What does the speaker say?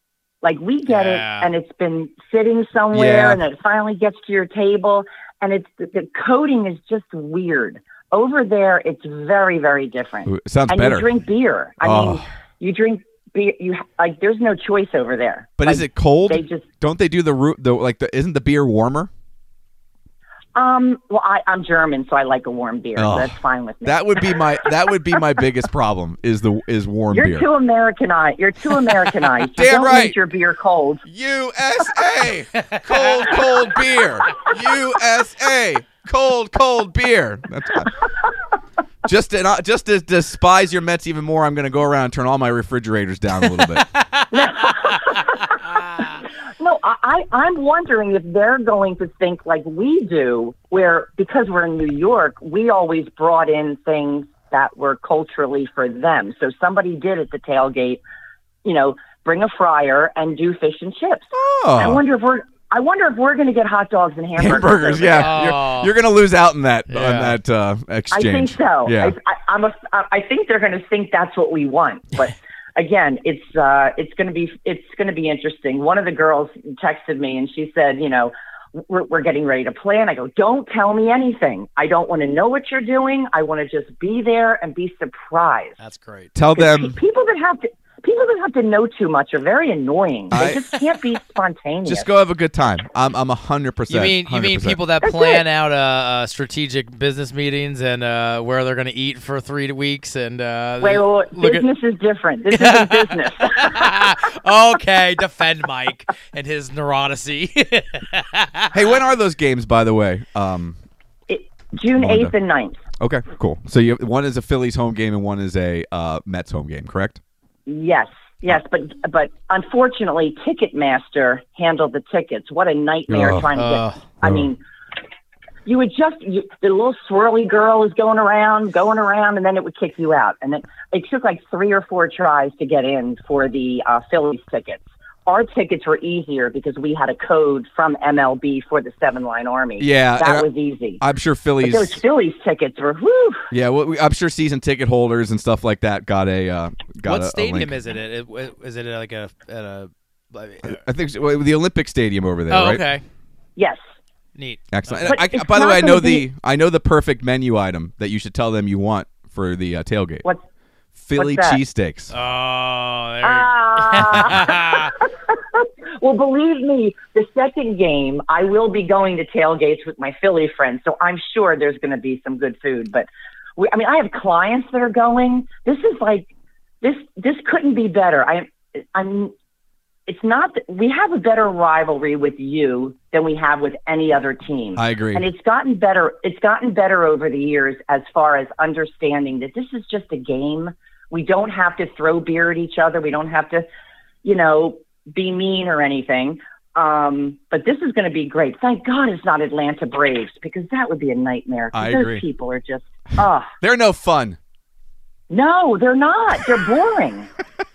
Like we get Yeah. it, and it's been sitting somewhere, Yeah. and it finally gets to your table, and it's the, the coating is just weird. Over there, it's very, very different Ooh, it sounds and better. you drink beer. I mean, Oh. you drink beer. You ha- like there's no choice over there. but is Like, it cold? They just Don't they do the root the like the isn't the beer warmer? um. Well, I, I'm German, so I like a warm beer. Oh. So that's fine with me. That would be my that would be my biggest problem is the is warm you're beer. too Americanized. You're too Americanized. you Damn don't right. need your beer cold. USA cold cold beer. USA cold cold beer. That's just to not- just to despise your Mets even more, I'm going to go around and turn all my refrigerators down a little bit. No, I, I I'm wondering if they're going to think like we do, where because we're in New York, we always brought in things that were culturally for them. So somebody did at the tailgate, you know, bring a fryer and do fish and chips. I Oh, wonder if we're. I wonder if we're going to get hot dogs and hamburgers. hamburgers. over Yeah, Oh. you're, you're going to lose out in that on Yeah. that uh, there. I think exchange. so. Yeah. I, I, I'm a, I I think they're going to think that's what we want. But again, it's uh, it's going to be it's going to be interesting. One of the girls texted me and she said, you know, we're, we're getting ready to plan. I go, don't tell me anything. I don't want to know what you're doing. I want to just be there and be surprised. That's great. Tell 'Cause them pe- people that have to. People that have to know too much are very annoying. They I- just can't be spontaneous. just go have a good time. I'm I'm hundred You percent. mean you mean people that That's plan out uh, uh, strategic business meetings and uh, where they're going to eat for three weeks and uh, Wait, wait, wait. look at- business is different. This isn't business. okay, defend Mike and his neuroticy. Hey, when are those games? By the way. Um, It, June Melinda. eighth and 9th. okay, cool. So you one is a Phillies home game and one is a uh, Mets home game, correct? Yes, yes, but but unfortunately, Ticketmaster handled the tickets. What a nightmare Oh. trying to get. Oh. I mean, you would just you, the little swirly girl is going around, going around, and then it would kick you out. And then it took like three or four tries to get in for the uh, Phillies tickets. Our tickets were easier because we had a code from MLB for the Seven Line Army. Yeah, and I- that was easy. I'm sure But Phillies. those Phillies tickets were whew. Yeah, well, we, I'm sure season ticket holders and stuff like that got a uh, got what a, stadium a link. is it? at? It- Is it like a at a? Oh, I think well, the Olympic Stadium over there, right? okay, Yes. neat. Excellent. But And I, it's by the not way, I gonna know be- the I know the perfect menu item that you should tell them you want for the uh, tailgate. What's Philly what's that? Uh, cheesesteaks. Oh, there you- Ah. well, believe me, the second game, I will be going to tailgates with my Philly friends, so I'm sure there's going to be some good food. But we, I mean, I have clients that are going. This is like this. This couldn't be better. I, I'm. It's not. that- We have a better rivalry with you than we have with any other team. I agree. And it's gotten better. It's gotten better over the years as far as understanding that this is just a game. We don't have to throw beer at each other. We don't have to, you know, be mean or anything. Um, but this is going to be great. Thank God it's not Atlanta Braves because that would be a nightmare. 'cause I those agree. people are just, ah, They're no fun. no, they're not. They're boring.